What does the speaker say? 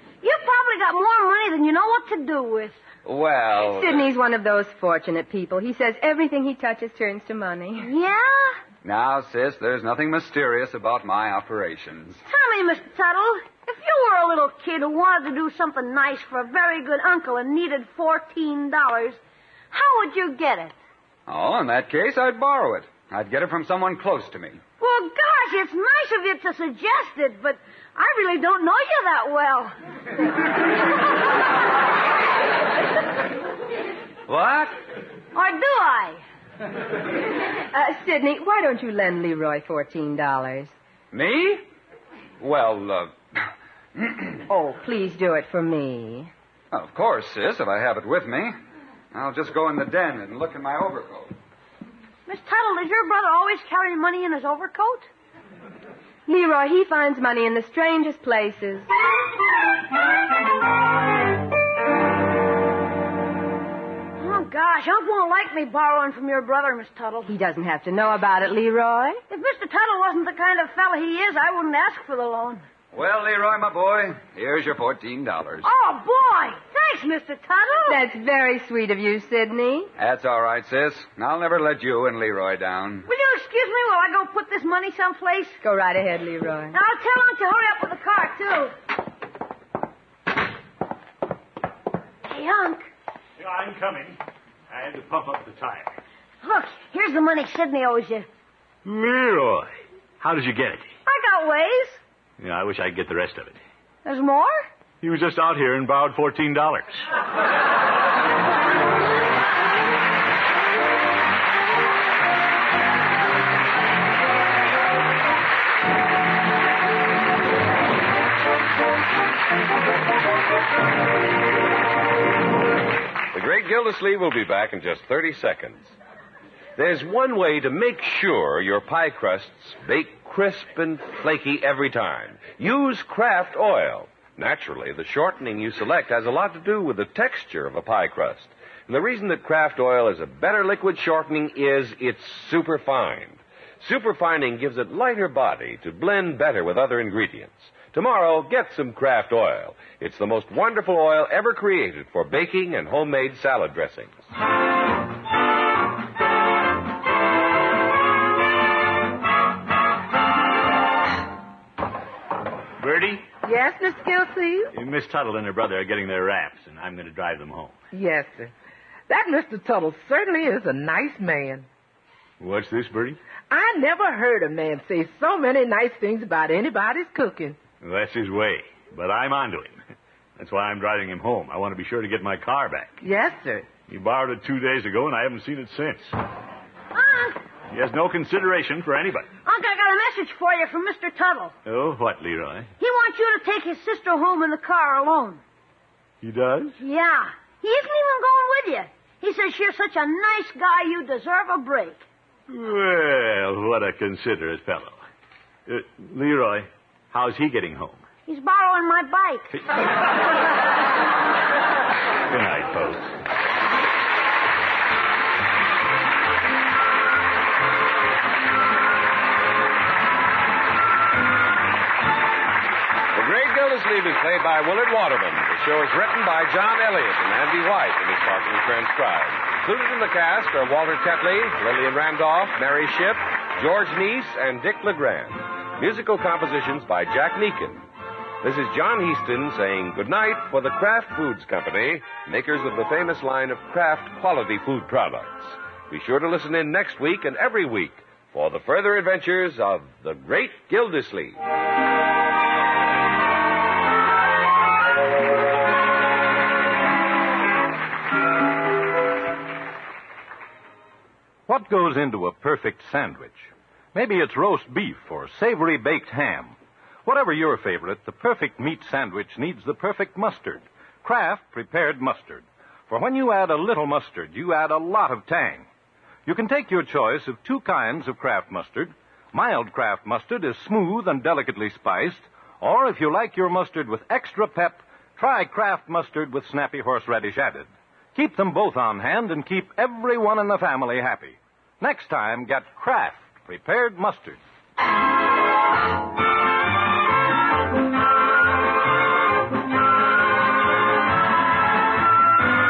you've probably got more money than you know what to do with. Well. Sidney's one of those fortunate people. He says everything he touches turns to money. Yeah? Now, sis, there's nothing mysterious about my operations. Tell me, Mr. Tuttle, if you were a little kid who wanted to do something nice for a very good uncle and needed $14, how would you get it? Oh, in that case, I'd borrow it. I'd get it from someone close to me. Well, gosh, it's nice of you to suggest it, but I really don't know you that well. What? Or do I? Uh, Sidney, why don't you lend Leroy $14? Me? Well, uh, Oh, please do it for me. of course, sis, if I have it with me. I'll just go in the den and look in my overcoat. Miss Tuttle, does your brother always carry money in his overcoat? Leroy, he finds money in the strangest places. Oh, gosh, Unc won't like me borrowing from your brother, Miss Tuttle. He doesn't have to know about it, Leroy. If Mr. Tuttle wasn't the kind of fella he is, I wouldn't ask for the loan. Well, Leroy, my boy, here's your $14. Oh, boy! Thanks, Mr. Tuttle. That's very sweet of you, Sidney. That's all right, sis. I'll never let you and Leroy down. Will you excuse me while I go put this money someplace? Go right ahead, Leroy. And I'll tell Unc to hurry up with the car, too. Hey, Unc, I'm coming. I had to pump up the tire. look, here's the money Sidney owes you. Leroy, how did you get it? I got ways. Yeah, I wish I'd get the rest of it. There's more? He was just out here and borrowed fourteen dollars. The great Gildersleeve will be back in just 30 seconds. There's one way to make sure your pie crusts bake crisp and flaky every time. Use Kraft oil. Naturally, the shortening you select has a lot to do with the texture of a pie crust. And the reason that Kraft oil is a better liquid shortening is it's superfine. Superfining gives it lighter body to blend better with other ingredients. Tomorrow, get some Kraft oil. It's the most wonderful oil ever created for baking and homemade salad dressings. Bertie, Yes, Miss Gilsey? Miss Tuttle and her brother are getting their wraps, and I'm going to drive them home. Yes, sir. That Mr. Tuttle certainly is a nice man. What's this, Bertie? I never heard a man say so many nice things about anybody's cooking. That's his way, but I'm onto him. That's why I'm driving him home. I want to be sure to get my car back. Yes, sir. He borrowed it two days ago, and I haven't seen it since. Unc, He has no consideration for anybody. Uh, Unc, I got a message for you from Mr. Tuttle. Oh, what, Leroy? He wants you to take his sister home in the car alone. He does? Yeah. He isn't even going with you. He says you're such a nice guy, you deserve a break. Well, what a considerate fellow. Uh, Leroy, how's he getting home? He's borrowing my bike. Good night, folks. The Great Gildersleeve is played by Willard Waterman. The show is written by John Elliott and Andy White and is partially transcribed. Included in the cast are Walter Tetley, Lillian Randolph, Mary Shipp, George Neese, and Dick LeGrand. Musical compositions by Jack Meakin. This is John Heaston saying goodnight for the Kraft Foods Company, makers of the famous line of Kraft quality food products. Be sure to listen in next week and every week for the further adventures of the Great Gildersleeve. What goes into a perfect sandwich? Maybe it's roast beef or savory baked ham. Whatever your favorite, the perfect meat sandwich needs the perfect mustard. Kraft prepared mustard. For when you add a little mustard, you add a lot of tang. You can take your choice of two kinds of Kraft mustard. Mild Kraft mustard is smooth and delicately spiced, or if you like your mustard with extra pep, try Kraft mustard with snappy horseradish added. Keep them both on hand and keep everyone in the family happy. Next time, get Kraft prepared mustard.